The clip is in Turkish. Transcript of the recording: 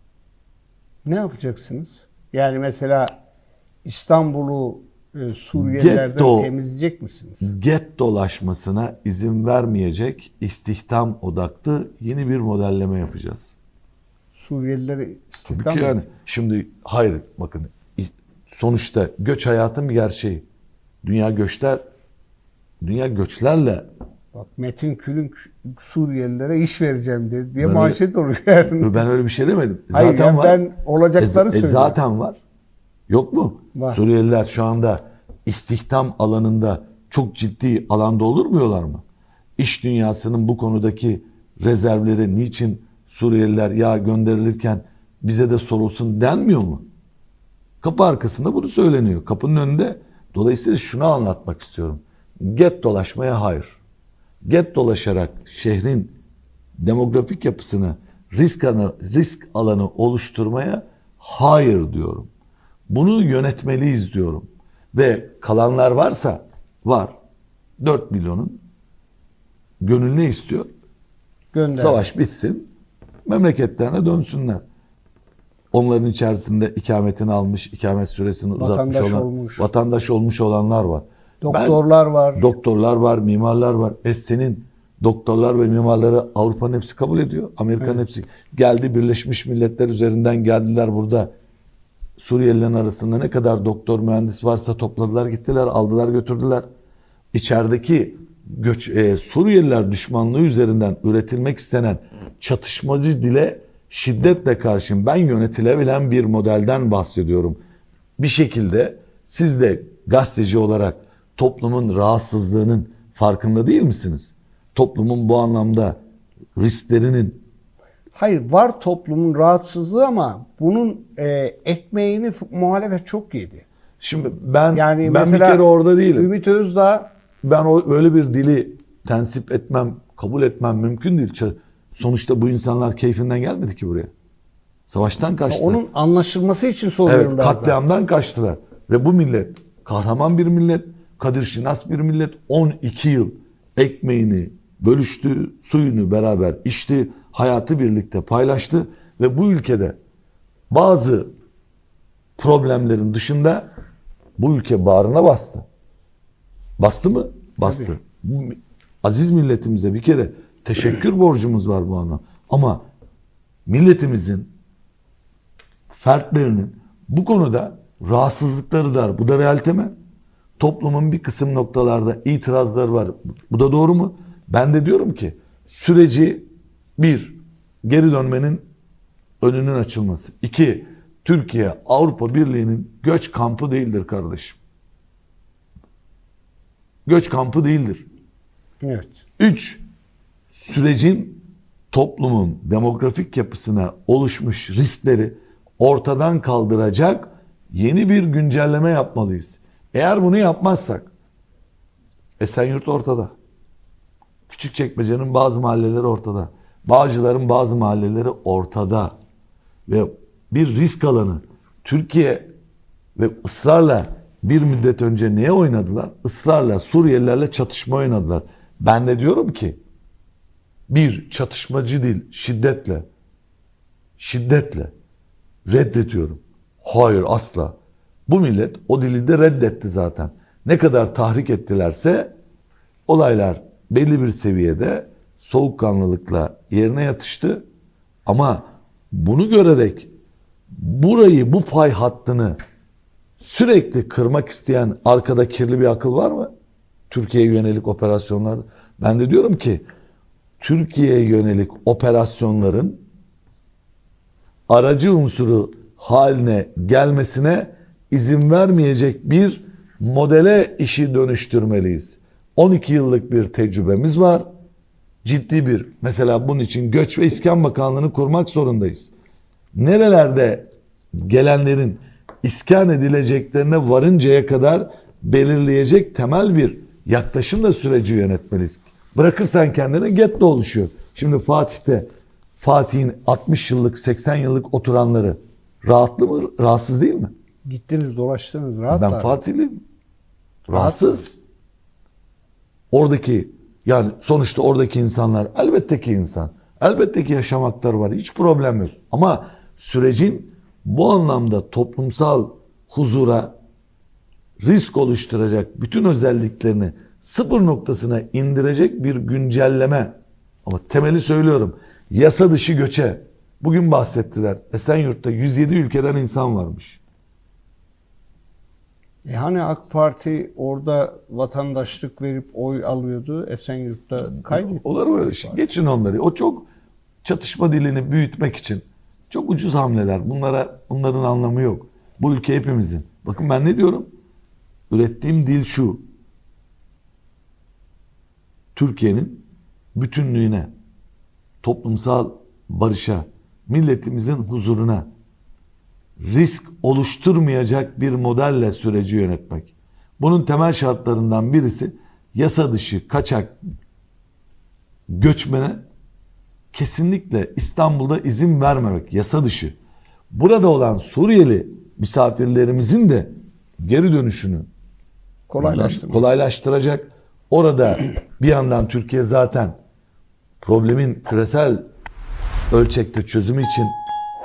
Ne yapacaksınız? Yani mesela İstanbul'u Suriyelilerden Getto. temizleyecek misiniz? Get dolaşmasına izin vermeyecek istihdam odaklı yeni bir modelleme yapacağız. Suriyelileri Tabii istihdam ki yani şimdi hayır bakın sonuçta göç hayatın bir gerçeği. Dünya göçler dünya göçlerle Bak Metin Külünk Suriyelilere iş vereceğim dedi diye Ben manşet oluyor yarın. ben öyle bir şey demedim. Hayır, zaten yani var. ben olacakları E, e, söylüyorum. zaten var. Yok mu? Var. Suriyeliler şu anda istihdam alanında çok ciddi alanda olurmuyorlar mı? İş dünyasının bu konudaki rezervleri niçin Suriyeliler ya gönderilirken bize de sorulsun denmiyor mu? Kapı arkasında bunu söyleniyor. Kapının önünde. Dolayısıyla şunu anlatmak istiyorum. Get dolaşmaya hayır. Get dolaşarak şehrin demografik yapısını risk alanı, risk alanı oluşturmaya hayır diyorum. Bunu yönetmeliyiz diyorum. Ve kalanlar varsa var. 4 milyonun gönül ne istiyor? Gönder. Savaş bitsin, memleketlerine dönsünler. Onların içerisinde ikametini almış, ikamet süresini uzatmış Vatandaş olan, olmuş. vatandaş olmuş olanlar var. Doktorlar var. Doktorlar var, mimarlar var. E senin doktorlar ve mimarları Avrupa'nın hepsi kabul ediyor. Amerika'nın hepsi geldi Birleşmiş Milletler üzerinden geldiler burada. Suriyelilerin arasında ne kadar doktor mühendis varsa topladılar gittiler aldılar götürdüler. İçerideki göç, e, Suriyeliler düşmanlığı üzerinden üretilmek istenen çatışmacı dile şiddetle karşıyım. Ben yönetilebilen bir modelden bahsediyorum. Bir şekilde siz de gazeteci olarak toplumun rahatsızlığının farkında değil misiniz? Toplumun bu anlamda risklerinin Hayır var toplumun rahatsızlığı ama bunun e, ekmeğini muhalefet çok yedi. Şimdi ben Yani ben bir kere orada değilim. Ümit Özdağ Ben o öyle bir dili tensip etmem, kabul etmem mümkün değil. Sonuçta bu insanlar keyfinden gelmedi ki buraya. Savaştan kaçtılar. onun anlaşılması için soruyorum evet, zaten. katliamdan kaçtılar. Ve bu millet kahraman bir millet. Kadir Şinas bir millet 12 yıl ekmeğini bölüştü, suyunu beraber içti, hayatı birlikte paylaştı ve bu ülkede bazı problemlerin dışında bu ülke bağrına bastı. Bastı mı? Bastı. Tabii. Aziz milletimize bir kere teşekkür borcumuz var bu anlamda. Ama milletimizin fertlerinin bu konuda rahatsızlıkları var. Bu da realite mi? Toplumun bir kısım noktalarda itirazları var. Bu da doğru mu? Ben de diyorum ki süreci bir geri dönmenin önünün açılması. İki, Türkiye Avrupa Birliği'nin göç kampı değildir kardeşim. Göç kampı değildir. Evet. Üç, sürecin toplumun demografik yapısına oluşmuş riskleri ortadan kaldıracak yeni bir güncelleme yapmalıyız. Eğer bunu yapmazsak Esenyurt ortada. Küçükçekmece'nin bazı mahalleleri ortada. Bağcılar'ın bazı mahalleleri ortada. Ve bir risk alanı. Türkiye ve ısrarla bir müddet önce neye oynadılar? Israrla Suriyelilerle çatışma oynadılar. Ben de diyorum ki bir çatışmacı değil şiddetle şiddetle reddediyorum. Hayır asla. Bu millet o dili de reddetti zaten. Ne kadar tahrik ettilerse olaylar belli bir seviyede soğukkanlılıkla yerine yatıştı. Ama bunu görerek burayı bu fay hattını sürekli kırmak isteyen arkada kirli bir akıl var mı? Türkiye'ye yönelik operasyonlarda. Ben de diyorum ki Türkiye'ye yönelik operasyonların aracı unsuru haline gelmesine izin vermeyecek bir modele işi dönüştürmeliyiz. 12 yıllık bir tecrübemiz var. Ciddi bir mesela bunun için Göç ve İskan Bakanlığı'nı kurmak zorundayız. Nerelerde gelenlerin iskan edileceklerine varıncaya kadar belirleyecek temel bir yaklaşımla süreci yönetmeliyiz. Bırakırsan kendine getto oluşuyor. Şimdi Fatih'te Fatih'in 60 yıllık 80 yıllık oturanları rahatlı mı rahatsız değil mi? Gittiniz dolaştınız rahat Ben. Fatihliyim. Rahatsız. Oradaki yani sonuçta oradaki insanlar elbette ki insan. Elbette ki yaşam hakları var. Hiç problem yok. Ama sürecin bu anlamda toplumsal huzura risk oluşturacak bütün özelliklerini sıfır noktasına indirecek bir güncelleme. Ama temeli söylüyorum. Yasa dışı göçe. Bugün bahsettiler. Esenyurt'ta 107 ülkeden insan varmış. E hani AK Parti orada vatandaşlık verip oy alıyordu. Esenyurt'ta kaybetti. Olur mu öyle şey? Geçin onları. O çok çatışma dilini büyütmek için çok ucuz hamleler. Bunlara bunların anlamı yok. Bu ülke hepimizin. Bakın ben ne diyorum? Ürettiğim dil şu. Türkiye'nin bütünlüğüne, toplumsal barışa, milletimizin huzuruna risk oluşturmayacak bir modelle süreci yönetmek. Bunun temel şartlarından birisi yasa dışı kaçak göçmene kesinlikle İstanbul'da izin vermemek yasa dışı. Burada olan Suriyeli misafirlerimizin de geri dönüşünü Kolaylaştırma. kolaylaştıracak. Orada bir yandan Türkiye zaten problemin küresel ölçekte çözümü için